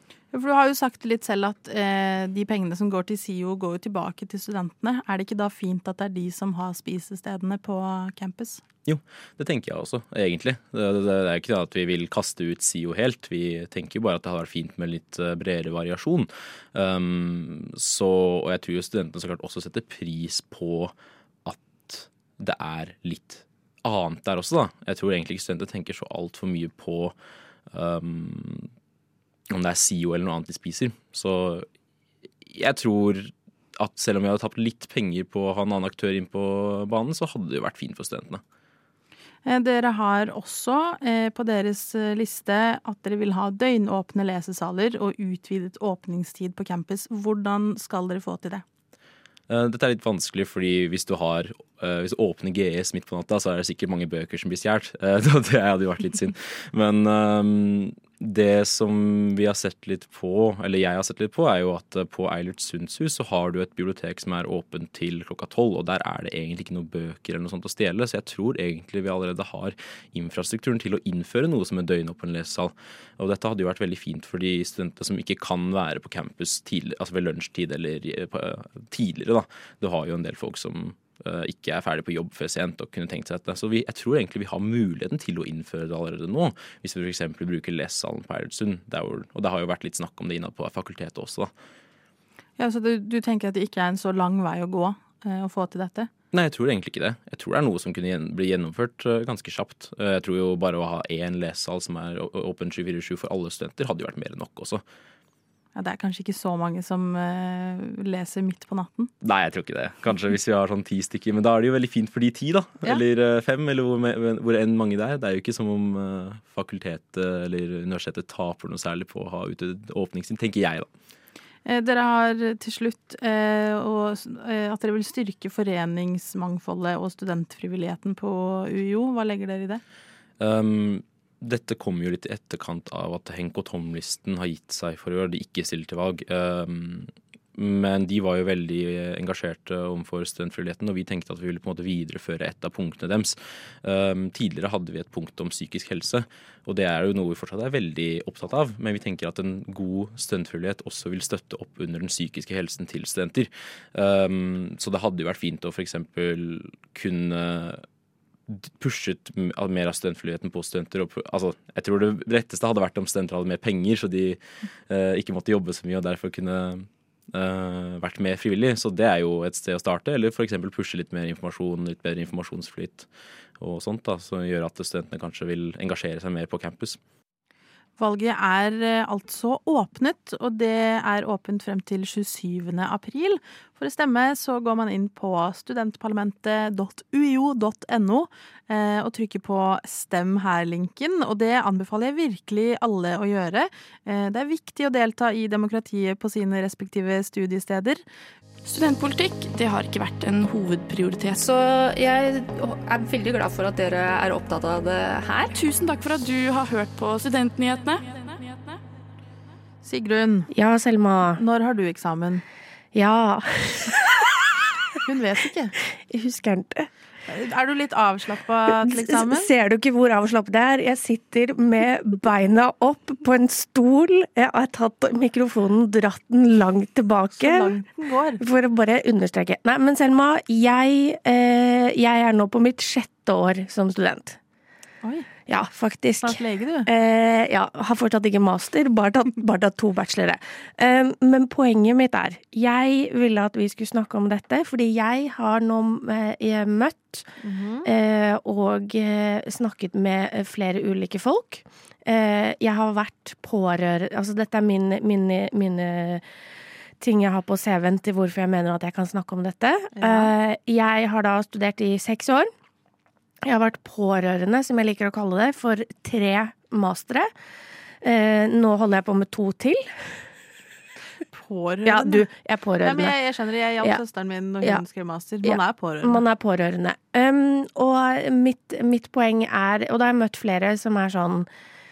For Du har jo sagt litt selv at eh, de pengene som går til SIO, går jo tilbake til studentene. Er det ikke da fint at det er de som har spisestedene på campus? Jo, det tenker jeg også, egentlig. Det, det, det er ikke at vi vil kaste ut SIO helt. Vi tenker jo bare at det hadde vært fint med litt eh, bredere variasjon. Um, så, og jeg tror jo studentene så klart også setter pris på at det er litt annet der også, da. Jeg tror egentlig ikke studenter tenker så altfor mye på um, om det er SIO eller noe annet de spiser. Så jeg tror at selv om vi hadde tapt litt penger på å ha en annen aktør inn på banen, så hadde det jo vært fint for studentene. Eh, dere har også eh, på deres eh, liste at dere vil ha døgnåpne lesesaler og utvidet åpningstid på campus. Hvordan skal dere få til det? Dette er litt vanskelig, fordi hvis du har hvis du åpner GS midt på natta, så er det sikkert mange bøker som blir stjålet. Det hadde jo vært litt synd. Men det som vi har sett litt på, eller jeg har sett litt på, er jo at på Eilert Sundshus så har du et bibliotek som er åpent til klokka tolv, og der er det egentlig ikke noen bøker eller noe sånt å stjele, så jeg tror egentlig vi allerede har infrastrukturen til å innføre noe som en døgnåpen lesesal. Og dette hadde jo vært veldig fint for de studentene som ikke kan være på campus tidlig, altså ved lunsjtid eller tidligere, da. Du har jo en del folk som Eh, ikke er ferdig på jobb før sent og kunne tenkt seg dette. Så vi, jeg tror egentlig vi har muligheten til å innføre det allerede nå, hvis vi f.eks. bruker lesesalen på Eilertsund. Og det har jo vært litt snakk om det innad på fakultetet også, da. Ja, Så du, du, tenker at det ikke er en så lang vei å gå eh, å få til dette? Nei, jeg tror egentlig ikke det. Jeg tror det er noe som kunne bli gjennomført uh, ganske kjapt. Uh, jeg tror jo bare å ha én lesesal som er åpen 24-7 for alle studenter, hadde jo vært mer enn nok også. Ja, Det er kanskje ikke så mange som uh, leser midt på natten? Nei, jeg tror ikke det. Kanskje hvis vi har sånn ti stykker. Men da er det jo veldig fint for de ti, da. Ja. Eller uh, fem, eller hvor, hvor, enn mange det er. Det er jo ikke som om uh, fakultetet eller universitetet taper noe særlig på å ha utvidet åpningstid, tenker jeg, da. Dere har til slutt at dere vil styrke foreningsmangfoldet og studentfrivilligheten på UiO. Hva legger dere i det? Um, dette kommer jo litt i etterkant av at Henk og Tom-listen har gitt seg for å gjøre det ikke stille til valg. Um, men de var jo veldig engasjerte overfor studentfriheten, og vi tenkte at vi ville på en måte videreføre et av punktene deres. Um, tidligere hadde vi et punkt om psykisk helse, og det er jo noe vi fortsatt er veldig opptatt av. Men vi tenker at en god studentfrihet også vil støtte opp under den psykiske helsen til studenter. Um, så det hadde jo vært fint å f.eks. kunne pushet mer av studentflyheten på studenter. Og, altså, jeg tror det retteste hadde vært om studenter hadde mer penger, så de eh, ikke måtte jobbe så mye og derfor kunne eh, vært mer frivillig. Så det er jo et sted å starte. Eller f.eks. pushe litt mer informasjon, litt bedre informasjonsflyt og sånt, da, som gjør at studentene kanskje vil engasjere seg mer på campus. Valget er eh, altså åpnet, og det er åpent frem til 27. april. For å stemme så går man inn på studentparlamentet.uio.no eh, og trykker på 'stem her'-linken, og det anbefaler jeg virkelig alle å gjøre. Eh, det er viktig å delta i demokratiet på sine respektive studiesteder. Studentpolitikk det har ikke vært en hovedprioritet. Så jeg er veldig glad for at dere er opptatt av det her. Tusen takk for at du har hørt på Studentnyhetene. Sigrun. Ja, Selma. Når har du eksamen? Ja. Hun vet ikke. Jeg husker ikke. Er du litt avslappa til eksamen? Ser du ikke hvor avslappet det er? Jeg sitter med beina opp på en stol. Jeg har tatt mikrofonen, dratt den langt tilbake. Så langt den går. For å bare understreke. Nei, men Selma, jeg, eh, jeg er nå på mitt sjette år som student. Oi. Ja, faktisk. Tatt lege, du. Eh, ja, har fortsatt ikke master, bare tatt, bare tatt to bachelore. Eh, men poenget mitt er, jeg ville at vi skulle snakke om dette, fordi jeg har nå eh, møtt eh, og eh, snakket med flere ulike folk. Eh, jeg har vært pårørende Altså, dette er min, mine, mine ting jeg har på CV-en til hvorfor jeg mener at jeg kan snakke om dette. Eh, jeg har da studert i seks år. Jeg har vært pårørende, som jeg liker å kalle det, for tre mastere. Eh, nå holder jeg på med to til. Pårørende. Ja, du, jeg er Ja, men pårørende. jeg, jeg skjønner, jeg hjalp Ja. søsteren min når hun Ja. skrev master. Man Ja. er pårørende. Man er pårørende. Um, og mitt, mitt poeng er, og da har jeg møtt flere som er sånn